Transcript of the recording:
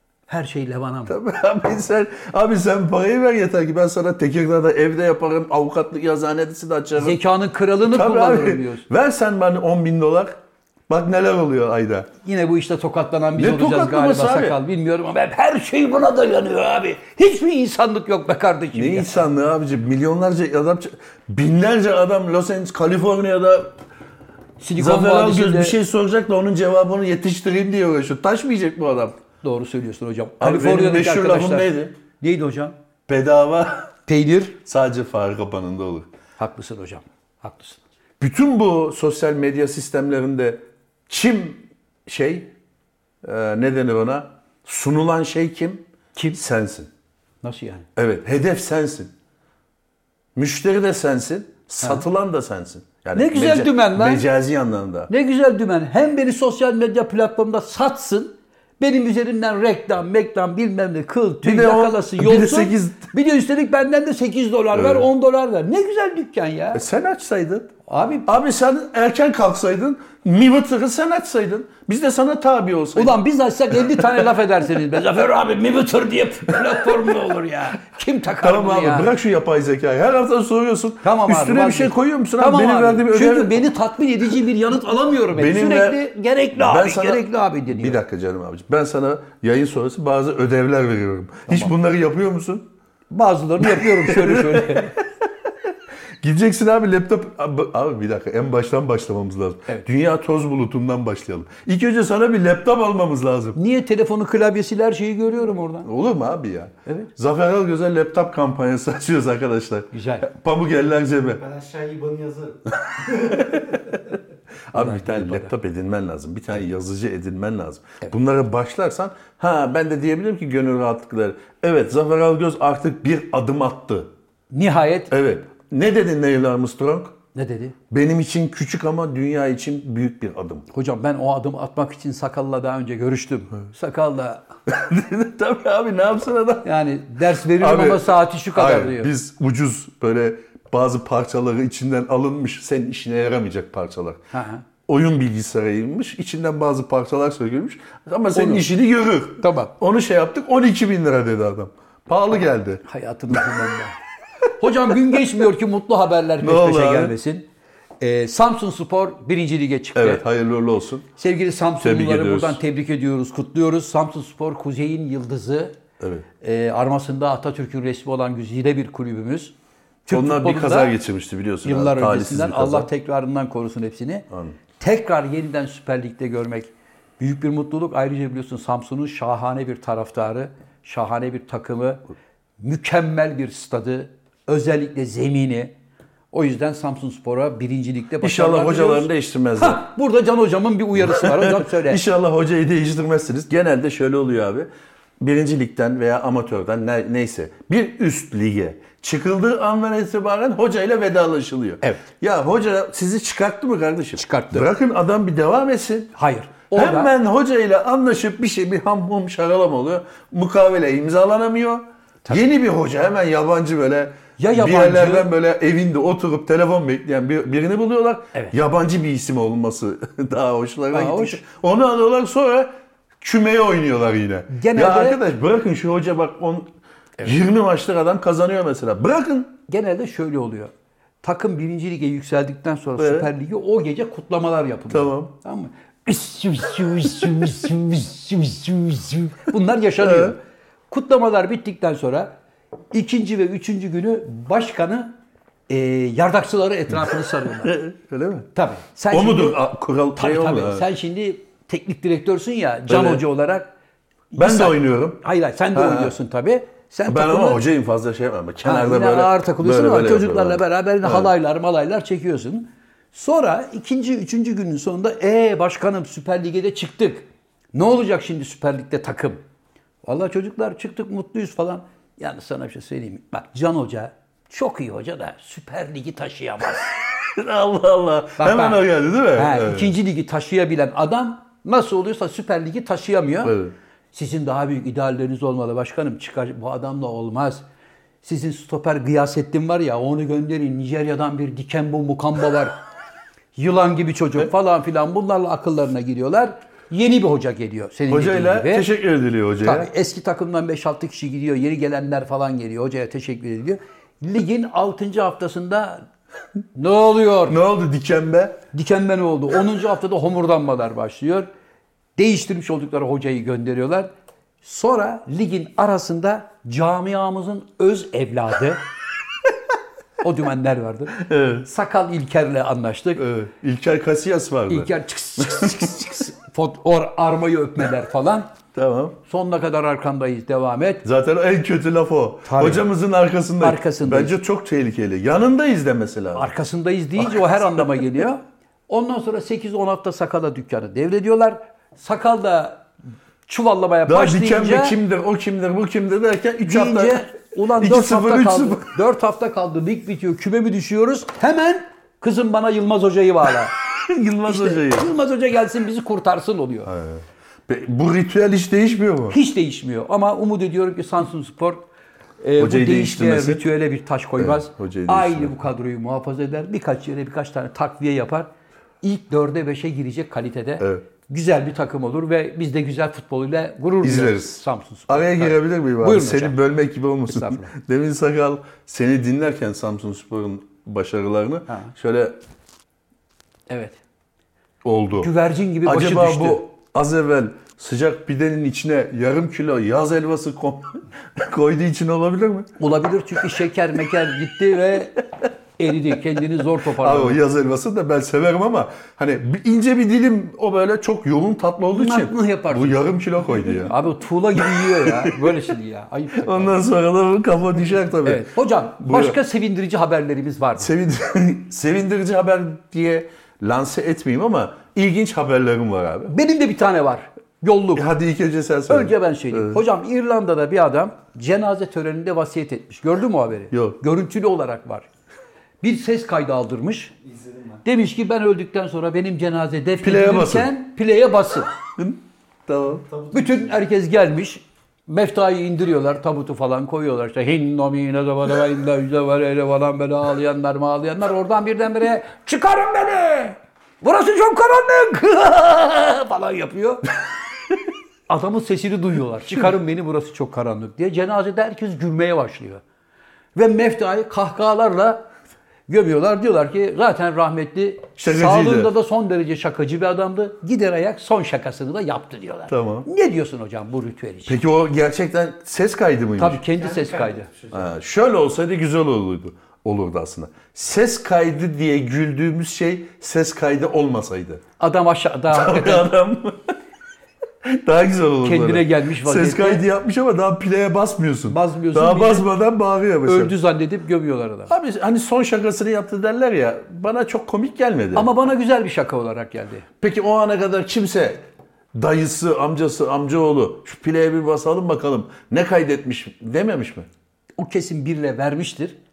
Her şey Levan'a mı? abi sen abi sen parayı ver yeter ki ben sana Tekirdağ'da evde yaparım. Avukatlık yazanedisi de açarım. Zekanın kralını Tabii kullanırım abi. diyorsun. Ver sen bana 10 bin dolar. Bak neler oluyor ayda. Yine bu işte tokatlanan biz Ne olacağız galiba tokatlaması abi? sakal. Bilmiyorum ama hep her şey buna dayanıyor abi. Hiçbir insanlık yok be kardeşim Ne ya. insanlığı abici? Milyonlarca adam, binlerce adam Los Angeles, Kaliforniya'da Silikon Zafer Algöz Vadisi'nde- bir şey soracak da onun cevabını yetiştireyim diye uğraşıyor. Taşmayacak bu adam. Doğru söylüyorsun hocam. Abi benim Kaliforniya'daki meşhur arkadaşlar. lafım neydi? Neydi hocam? Bedava Peynir. sadece fare kapanında olur. Haklısın hocam. Haklısın. Bütün bu sosyal medya sistemlerinde kim şey, e, ne denir ona? Sunulan şey kim? Kim? Sensin. Nasıl yani? Evet, hedef sensin. Müşteri de sensin, satılan da sensin. Yani Ne güzel dümen lan. Mecazi anlamda. Ne güzel dümen. Hem beni sosyal medya platformunda satsın. Benim üzerimden reklam, meklam bilmem ne kıl, tüy Bir de o- yakalasın, bir de yolsun. sekiz- Bir de üstelik benden de 8 dolar ver, Evet. 10 dolar ver. Ne güzel dükkan ya. E sen açsaydın. Abi Abi sen erken kalksaydın, Mivıtır'ı sen açsaydın. Biz de sana tabi olsaydık. Ulan biz açsak 50 tane laf edersiniz. Be. Zafer abi Mimitur diye platform mu olur ya? Kim takar Tamam bunu abi ya? bırak şu yapay zekayı. Her hafta soruyorsun. Tamam abi, Üstüne bir şey vazgeç. koyuyor musun? Tamam abi, benim abi. verdiğim Çünkü ödev... beni tatmin edici bir yanıt alamıyorum. Benim Benim Sürekli ver- gerekli Ben abi, sana- gerekli abi deniyor. Bir dakika canım abiciğim. Ben sana yayın sonrası bazı ödevler veriyorum. Hiç bunları yapıyor musun? Bazılarını yapıyorum şöyle şöyle. Gideceksin abi laptop... Abi, abi bir dakika en baştan başlamamız lazım. Evet. Dünya toz bulutundan başlayalım. İlk önce sana bir laptop almamız lazım. Niye telefonu klavyesiyle her şeyi görüyorum oradan? Olur mu abi ya? Evet. Zafer Algöz'e laptop kampanyası açıyoruz arkadaşlar. Güzel. Pamuk eller cebe. Ben aşağı IBAN'ı yazarım. Abi bir tane laptop edinmen lazım. Bir tane yazıcı edinmen lazım. Bunlara başlarsan ha ben de diyebilirim ki gönül rahatlıkları. Evet Zafer Algöz artık bir adım attı. Nihayet Evet. Ne dedi Neil Armstrong? ne dedi? Benim için küçük ama dünya için büyük bir adım. Hocam ben o adımı atmak için Sakal'la daha önce görüştüm. Sakalla Tabii abi ne yapsın adam? yani ders veriyorum Abi, ama saati şu kadar hayır, diyor. Biz ucuz böyle bazı parçaları içinden alınmış, senin işine yaramayacak parçalar. Hı hı. Oyun bilgisayarıymış, içinden bazı parçalar sökülmüş ama senin Onu- işini görür. Tamam. Onu şey yaptık, 12 bin lira dedi adam. Pahalı geldi. Hayatını kullanma. Hocam gün geçmiyor ki mutlu haberler peş oldu peşe abi? gelmesin. Ee, Samsun Spor birinci lige çıktı. Evet, hayırlı uğurlu olsun. Sevgili Tebrik Samsunluları ediyoruz. buradan tebrik ediyoruz, kutluyoruz. Samsun Spor Kuzey'in yıldızı. Evet. Ee, armasında Atatürk'ün resmi olan güzide bir kulübümüz. Türk Onlar bir futbolunda kaza geçirmişti biliyorsun. Yıllar abi, talihsiz öncesinden bir kaza. Allah tekrarından korusun hepsini. Amin. Tekrar yeniden Süper Lig'de görmek büyük bir mutluluk. Ayrıca biliyorsun Samsun'un şahane bir taraftarı, şahane bir takımı, mükemmel bir stadı, özellikle zemini. O yüzden Samsun Spor'a birincilikte başarılar İnşallah hocalarını diliyoruz. değiştirmezler. Ha, burada Can Hocam'ın bir şey- uyarısı var. Hocam söyle. İnşallah hocayı değiştirmezsiniz. Genelde şöyle oluyor abi. Birinci ligden veya amatörden ne- neyse bir üst lige çıkıldığı andan itibaren hocayla vedalaşılıyor. Evet. Ya hoca sizi çıkarttı mı kardeşim? Çıkarttı. Bırakın adam bir devam etsin. Hayır. Orada- Hemen hocayla anlaşıp bir şey bir ham hum şaralam oluyor. Mukavele imzalanamıyor. Yeni bir hoca hemen yabancı böyle Ya ya yabancı- bir yerlerden böyle evinde oturup telefon bekleyen bir- birini buluyorlar. Evet. Yabancı bir isim olması daha hoşlarına Aa, Aa, hoş. Onu alıyorlar sonra kümeye oynuyorlar yine. Genelde- Ya arkadaş bırakın şu hoca bak on, 20 maçlık adam kazanıyor mesela. Bırakın. Genelde şöyle oluyor. Takım birinci lige yükseldikten sonra Evet. Süper Lig'e o gece kutlamalar yapılıyor. Tamam. Tamam mı? Üssü, üssü, üssü, üssü, üssü, üssü, üssü. Bunlar yaşanıyor. Evet. Kutlamalar bittikten sonra ikinci ve üçüncü günü başkanı e, yardakçıları etrafını sarıyorlar. Öyle mi? Tabii. Sen o şimdi- mudur a- kural? Tabii şey tabii. oldu, evet. Sen şimdi teknik direktörsün ya Can Evet. Hoca olarak. Ben de Sen- oynuyorum. Hayır hayır sen de Ha. oynuyorsun tabii. Sen Ben takımı- ama hocayım fazla şey yapmam. E, Ha, Kenarda yine böyle ağır takılıyorsun böyle- ama böyle çocuklarla yapıyorum. beraber yine halaylar malaylar çekiyorsun. Sonra ikinci, üçüncü günün sonunda e başkanım Süper Lig'e de çıktık. Ne olacak şimdi Süper Lig'de takım? Vallahi çocuklar çıktık mutluyuz falan. Yalnız sana bir şey söyleyeyim. mi? Bak Can Hoca çok iyi hoca da Süper Lig'i taşıyamaz. Allah Allah. Bak, Hemen bak. o geldi değil mi? Ha, Evet. İkinci ligi taşıyabilen adam nasıl oluyorsa Süper Ligi taşıyamıyor. Evet. Sizin daha büyük idealleriniz olmalı başkanım. Çıkar, bu adamla olmaz. Sizin stoper Gıyasettin var ya onu gönderin. Nijerya'dan bir Dikembo Mukamba var. Yılan gibi çocuk falan filan bunlarla akıllarına giriyorlar. Yeni bir hoca geliyor senin Hocayla dediğin gibi. teşekkür ediliyor hocaya. Tabii eski takımdan 5-6 kişi gidiyor. Yeni gelenler falan geliyor. Hocaya teşekkür ediliyor. Ligin 6. haftasında ne oluyor? Ne oldu dikembe? dikenmen oldu. 10. haftada homurdanmalar başlıyor. Değiştirmiş oldukları hocayı gönderiyorlar. Sonra ligin arasında camiamızın öz evladı o dümenler vardı. Sakal İlker'le anlaştık. Evet. e, İlker Casillas vardı. İlker çıks çıks çıks çıks fot- or armayı öpmeler falan. Tamam. Sonuna kadar arkandayız devam et. Zaten en kötü laf o. Tabii. Hocamızın arkasındayız. Arkasındayız. Bence çok tehlikeli. Yanındayız de mesela. Arkasındayız deyince o her anlama geliyor. Ondan sonra 8-10 hafta sakala dükkanı devrediyorlar. Sakal da çuvallamaya Daha başlayınca... dikembe kimdir, o kimdir, bu kimdir derken 3 hafta. deyince ulan 2-0, 4 hafta 3-0. kaldı. 4 hafta kaldı. Lig bitiyor. Küme mi düşüyoruz? Hemen kızım bana Yılmaz Hoca'yı bağla. Yılmaz Hoca'yı. Yılmaz Hoca gelsin bizi kurtarsın oluyor. Pe- Bu ritüel hiç değişmiyor mu? Hiç değişmiyor. Ama umut ediyorum ki Samsun Spor e, bu Hocayı değişmeye, değiştirmesi- ritüele bir taş koymaz. Evet, hocayı Aynı değiştirmez. bu kadroyu muhafaza eder. Birkaç yere birkaç tane takviye yapar. İlk 4'e 5'e girecek kalitede Evet. güzel bir takım olur ve biz de güzel futboluyla gurur duyarız İzleriz. Samsun Spor. Araya girebilir miyim abi? Buyurun seni hocam. bölmek gibi olmasın. Estağfurullah. Demin Sakal seni dinlerken Samsun Spor'un başarılarını Ha. şöyle Evet. oldu. Güvercin gibi başı Acaba düştü. bu az evvel sıcak pidenin içine yarım kilo yaz helvası ko- koyduğu için olabilir mi? Olabilir çünkü şeker meker gitti ve eridi. Kendini zor Abi o toparladı. yaz helvası da ben severim ama hani bir- ince bir dilim o böyle çok yoğun tatlı olduğu için Mıh yaparsın. bu yarım kilo koydu ya. Abi o tuğla gibi yiyor ya. Böyle şimdi ya. Ayıp. Ondan sonra da bu kafa düşer tabii. Evet. Hocam Buyurun. başka sevindirici haberlerimiz var mı? Sevin- sevindirici haber diye lanse etmeyeyim ama ilginç haberlerim var abi. Benim de bir tane var. Yolluk. E Hadi ilk önce sen söyle. Önce ben söyleyeyim. Hocam İrlanda'da bir adam cenaze töreninde vasiyet etmiş. Gördün mü o haberi? Yok. Görüntülü olarak var. Bir ses kaydı aldırmış. İzledim ben. Demiş ki ben öldükten sonra benim cenaze Play'e defnedilirken play'e basın. Tamam. Bütün herkes gelmiş. Meftayı indiriyorlar, tabutu falan koyuyorlar. İşte hinno mine zavada inda yüze vareyle falan böyle ağlayanlar mağlayanlar. Oradan birdenbire çıkarın beni! Burası çok karanlık! falan yapıyor. Adamın sesini duyuyorlar. Çıkarın beni burası çok karanlık diye. Cenazede herkes gülmeye başlıyor. Ve meftayı kahkahalarla gömüyorlar. Diyorlar ki zaten rahmetli Şakacıydı. sağlığında da son derece şakacı bir adamdı. Gider ayak son şakasını da yaptı diyorlar. Tamam. Ne diyorsun hocam bu ritüel için? Peki o gerçekten ses kaydı mıymış? Tabii kendi ses kaydı. Ha, şöyle olsaydı güzel olurdu. Olurdu aslında. Ses kaydı diye güldüğümüz şey ses kaydı olmasaydı. Adam aşağıda hakikaten Adam Daha güzel olur. Kendine böyle. gelmiş Ses vaziyette. kaydı yapmış ama daha play'e basmıyorsun. Basmıyorsun, Daha bir de basmadan bağırıyor mesela. Öldü zannedip gömüyorlar adam. Abi hani son şakasını yaptı derler ya bana çok komik gelmedi. Ama bana güzel bir şaka olarak geldi. Peki o ana kadar kimse dayısı, amcası, amcaoğlu şu play'e bir basalım bakalım ne kaydetmiş dememiş mi? O kesin birle vermiştir.